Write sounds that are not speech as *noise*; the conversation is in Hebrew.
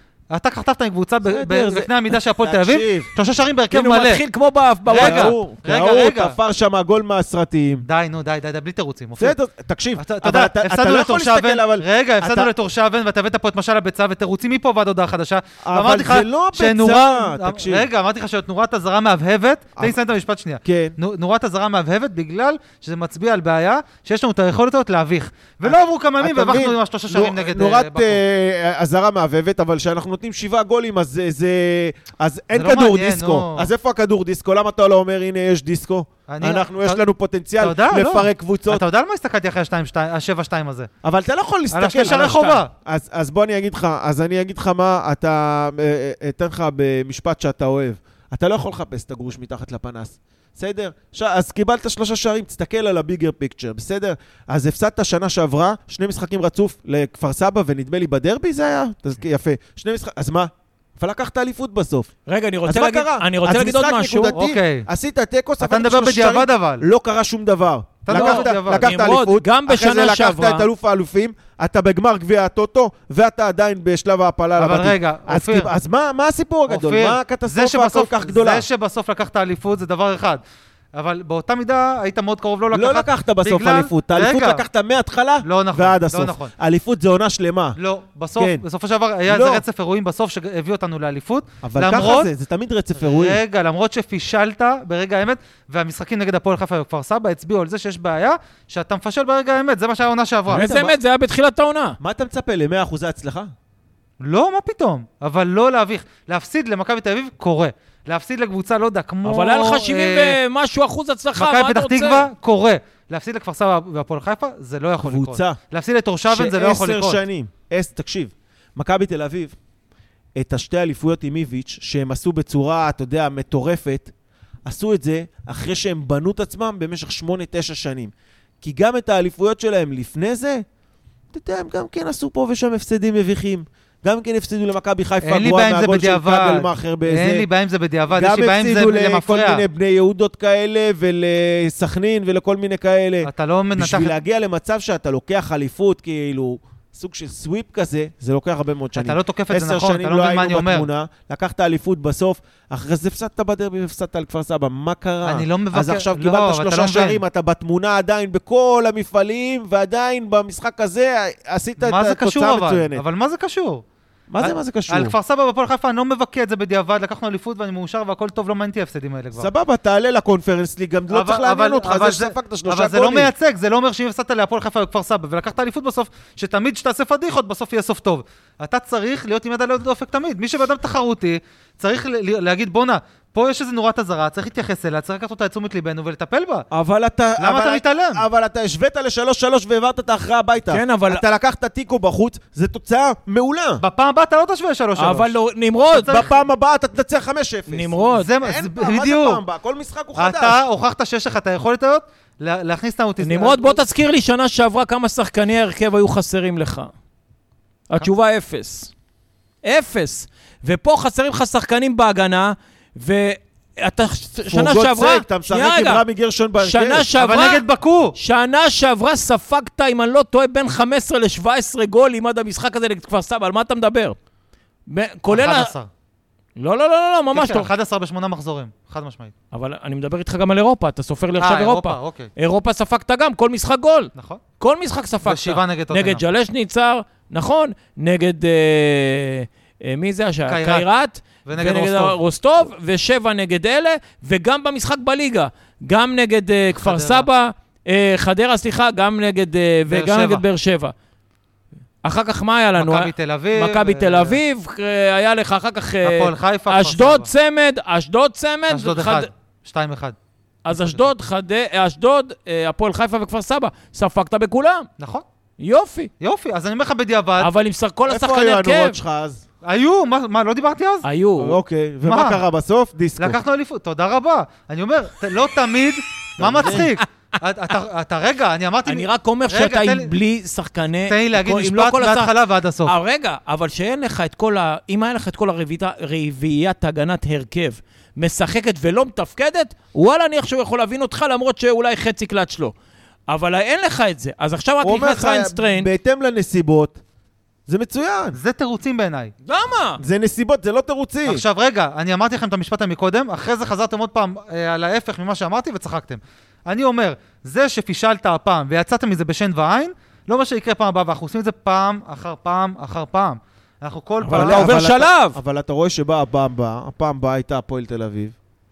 אתה חטפת עם קבוצה ב- בסדר, ב- זה- בקנה המידה של הפועל תל אביב, תקשיב. שלושה שערים בהרכב כאילו, מלא. מתחיל כמו ב- רגע, בוואטה. ראו, רגע, ראו, רגע. תפר שם גול מהסרטים. די, נו, די, די, די, בלי תירוצים. אופיר. בסדר, תקשיב, אתה אתה אבל יודע, אתה אתה הפסדנו לא יכול לתורשבן, להסתכל, אבל... רגע, הפסדנו אתה- לתורשבן, ואתה הבאת פה את משל הביצה, ותירוצים מפה ועד הודעה חדשה. אבל ואמרתי לך זה לא הביצה, שנורה- תקשיב. אה. רגע, אמרתי לך שאת נורת אזהרה מהבהבת, תן לי לסיים את המשפט שנייה. כן. נו- נורת אזהרה מהבהבת בגלל שזה מצביע על בעיה שיש לנו את היכולת הזאת להביך. ולא עברו כמה ימים אה, אתה מבין? והבכנו עם השלושה שערים נו- נגד... אה, נורת באקו. אה, אזהרה מהבהבת, אבל כשאנחנו נותנים שבעה גולים, אז זה- זה... אז אין לא כדור מעניין, דיסקו. נו. אז איפה הכדור דיסקו? למה אתה לא אומר, הנה, יש דיסקו? אני- לא- אנחנו, אתה- יש לנו פוטנציאל אתה יודע, לא. לפרק קבוצות. אתה יודע על מה הסתכלתי אחרי ה-7-2 הזה? אבל אתה לא יכול על להסתכל השני שערי השטר. חובה. אז, אז בוא אני אגיד לך, אז אני אגיד לך מה אתה, אה, אה, אתן לך במשפט שאתה אוהב. אתה לא יכול לחפש את הגרוש מתחת לפנס, בסדר? עכשיו, אז קיבלת שלושה שערים, תסתכל על הביגר פיקצ'ר, בסדר? אז הפסדת שנה שעברה, שני משחקים רצוף לכפר סבא, ונדמה לי בדרבי זה היה? אז כן. יפה. שני משחקים, אז מה? אבל לקחת אליפות בסוף. רגע, אני אז רוצה מה להגיד- קרה? אני רוצה אז להגיד עוד משחק משהו. נקודתי, אוקיי. עשית תיקו, אתה ספגת מדבר שלושה שערים, בדיעבד אבל. לא קרה שום דבר. אתה מדבר לקחת- בדיעבד. לקחת נמרוד, אליפות, גם אחרי זה בשנה לקחת שעברה- את אלוף האלופים, אתה בגמר גביע הטוטו, ואתה עדיין בשלב ההעפלה אבל לבתים. רגע, אז אופיר. כאילו, אז מה מה הסיפור הגדול? אופיר, מה זה הקטסטרופה הכל שבסוף- כך גדולה? זה שבסוף לקחת אליפות זה דבר אחד. אבל באותה מידה היית מאוד קרוב לא לקחת. לא לקחת בסוף בגלל- אליפות. את האליפות רגע. לקחת מההתחלה לא נכון, ועד לא הסוף. נכון. אליפות זה עונה שלמה. לא, בסוף, כן. בסופו של דבר היה לא. איזה רצף אירועים בסוף שהביא אותנו לאליפות. אבל ככה זה, זה תמיד רצף אירועים. רגע, למרות שפישלת ברגע האמת, והמשחקים נגד הפועל חיפה וכפר סבא הצביעו על זה שיש בעיה, שאתה מפשל ברגע האמת, זה מה שהיה העונה שעברה. איזה מה- אמת, זה היה בתחילת העונה. מה אתה מצפה, ל-100 אחוזי הצלחה? לא, מה פתאום, אבל לא להביך. להפסיד למכבי תל אביב קורה. להפסיד לקבוצה, לא יודע, כמו... אבל היה לך 70 אה, ומשהו אחוז הצלחה, מה מכבי אתה פתח רוצה? תקווה קורה. להפסיד לכפר סבא והפועל חיפה, זה לא יכול לקרות. קבוצה. להפסיד לתורשבן זה לא יכול שעשר לקרות. שנים, עש, תקשיב, מכבי תל אביב, את השתי אליפויות עם איביץ', שהם עשו בצורה, אתה יודע, מטורפת, עשו את זה אחרי שהם בנו את עצמם במשך שמונה, תשע שנים. כי גם את האליפויות שלהם לפני זה, אתה יודע, הם גם כן עשו פה ושם הפסדים מביכים. גם כן הפסידו למכבי חיפה אין לי גרועה בעיה עם זה מהגול של בדיעבד. כגלמאכר באיזה... אין לי בעיה עם זה בדיעבד, יש גם לי בעיה עם זה הפסידו לכל למפרע. מיני בני יהודות כאלה ולסכנין ולכל מיני כאלה. אתה לא מנתח... בשביל להגיע למצב שאתה לוקח אליפות, כאילו, סוג של סוויפ כזה, זה לוקח הרבה מאוד שנים. אתה לא תוקף את זה עשר נכון, שנים אתה לא מבין מה אני היינו אומר. בתמונה, לקחת אליפות בסוף, אחרי זה הפסדת בדרבי והפסדת על כפר סבא, מה קרה? אני לא מבקר- אז עכשיו לא, אבל אתה קיבלת שלושה לא מבין. שערים, אתה בתמונה עדיין בכל המפעלים, ועדיין במשחק הזה עשית מה זה את קשור התוצאה אבל? מצוינת. אבל מה זה קשור? מה זה על- מה זה קשור? על כפר סבא והפועל חיפה אני לא מבכה את זה בדיעבד, לקחנו אליפות ואני מאושר והכל טוב, לא מעניין אותי ההפסדים האלה כבר. סבבה, תעלה לקונפרנס ליג, גם לא אבל- צריך אבל- לעניין אותך, אבל זה שספגת שלושה גולים. אבל זה לא מייצג, זה לא אומר שאם הפסדת להפועל חיפה וכפר סבא ולקחת אליפות בסוף, שתמיד כשתעשה פדיחות בסוף יהיה סוף טוב. אתה צריך להיות עם יד על הדופק תמיד. מי שבן אדם תחרותי, צריך ל- ל- להגיד בואנה, פה יש איזה נורת אזהרה, צריך להתייחס אליה, צריך לקחת אותה לתשומת ליבנו ולטפל בה. אבל אתה... למה אבל אתה מתעלם? אבל אתה השווית לשלוש-שלוש והעברת את ההכרעה הביתה. כן, אבל- אתה לקחת תיקו בחוץ, זו תוצאה מעולה. בפעם הבאה אתה לא תשווה שלוש שלוש. אבל לא- נמרוד, צריך- בפעם הבאה אתה תנצח 5-0. נמרוד. זה- אין זה- פעם, מה זה בדיוק. פעם הבאה? כל משחק הוא חדש. אתה הוכחת שיש לך את היכולת הזאת לה- להכניס את האוטיסטים. נמרוד, בוא תזכיר לי שנה שעברה כמה שחקני ההרכב היו חסרים לך. התשובה אפס. אפס. ופה חסרים לך שחקנים בהגנה, ואתה שנה פורגו שעברה... צייק, אתה משחק שנייה, עם רגע. רמי גרשון בהרכב. שנה אבל שעברה... נגד בקו. שנה שעברה ספגת, אם אני לא טועה, בין 15 ל-17 גולים עד המשחק הזה נגד כפר סבא, על מה אתה מדבר? ב- כולל... ה- 11. לא, לא, לא, לא, לא, ממש כן, כן, לא. 11 בשמונה מחזורים, חד משמעית. אבל אני מדבר איתך גם על אירופה, אתה סופר לי עכשיו אה, אירופה, אירופה. אוקיי. אירופה ספגת גם, כל משחק גול. נכון. כל משחק ספגת. ושבעה נגד טוטנהאם. נגד ג'לש ניצר, נכון, נגד... אה, אה, מי זה השעה? קיירת. קיירת. ונגד רוסטוב. רוסטוב, ושבע נגד אלה, וגם במשחק בליגה. גם נגד אה, כפר חדרה. סבא, אה, חדרה, סליחה, גם נגד... אה, באר וגם שבע. נגד באר שבע. אחר כך מה היה לנו? מכבי תל אביב. מכבי אה, תל אביב, אה, היה לך אחר כך... אה, הפועל חיפה. כפר אשדוד כן, סבא. צמד, אשדוד צמד. אשדוד חד- אחד. שתיים אחד. אז אשדוד, חד- אה, אשדוד, אה, הפועל חיפה וכפר סבא. ספגת בכולם, נכון. יופי. יופי, אז אני אומר לך בדיעבד, אבל עם שר- כל איפה השחקני היו הרכב... הנורות שלך אז? היו, מה- מה, לא דיברתי אז? היו. אוקיי, ומה מה? קרה בסוף? אה, דיסקו. לקחנו אליפות, תודה רבה. אני אומר, ת- לא *laughs* תמיד, מה מצחיק? אתה- אתה- אתה רגע, אני אמרתי, אני רק אומר רגע, שאתה תן עם לי- בלי שחקני... תן לי להגיד כל- אם לא משפט כל השח- מההתחלה ועד הסוף. אה, רגע, אבל שאין לך את כל ה... אם היה לך את כל הרביעית- רביעיית הגנת הרכב משחקת ולא מתפקדת, וואלה, אני איכשהו יכול להבין אותך, למרות שאולי חצי קלאץ' לא. אבל אין לך את זה. אז עכשיו רק הוא אומר נכנס לך, ריינסטריין. בהתאם לנסיבות, זה מצוין. זה תירוצים בעיניי. למה? זה נסיבות, זה לא תירוצים. אוקיי. עכשיו רגע, אני אמרתי לכם את המשפט הזה מקודם, אחרי זה חזרתם עוד פעם אה, על ההפך ממה שאמרתי וצחקתם. אני אומר, זה שפישלת הפעם ויצאתם מזה בשן ועין, לא מה שיקרה פעם הבאה, ואנחנו עושים את זה פעם אחר פעם אחר פעם. אנחנו כל אבל פעם... אתה עובר אבל שלב. אבל אתה רואה שבאה הפעם הבאה, הפעם הבאה הייתה הפועל תל אביב,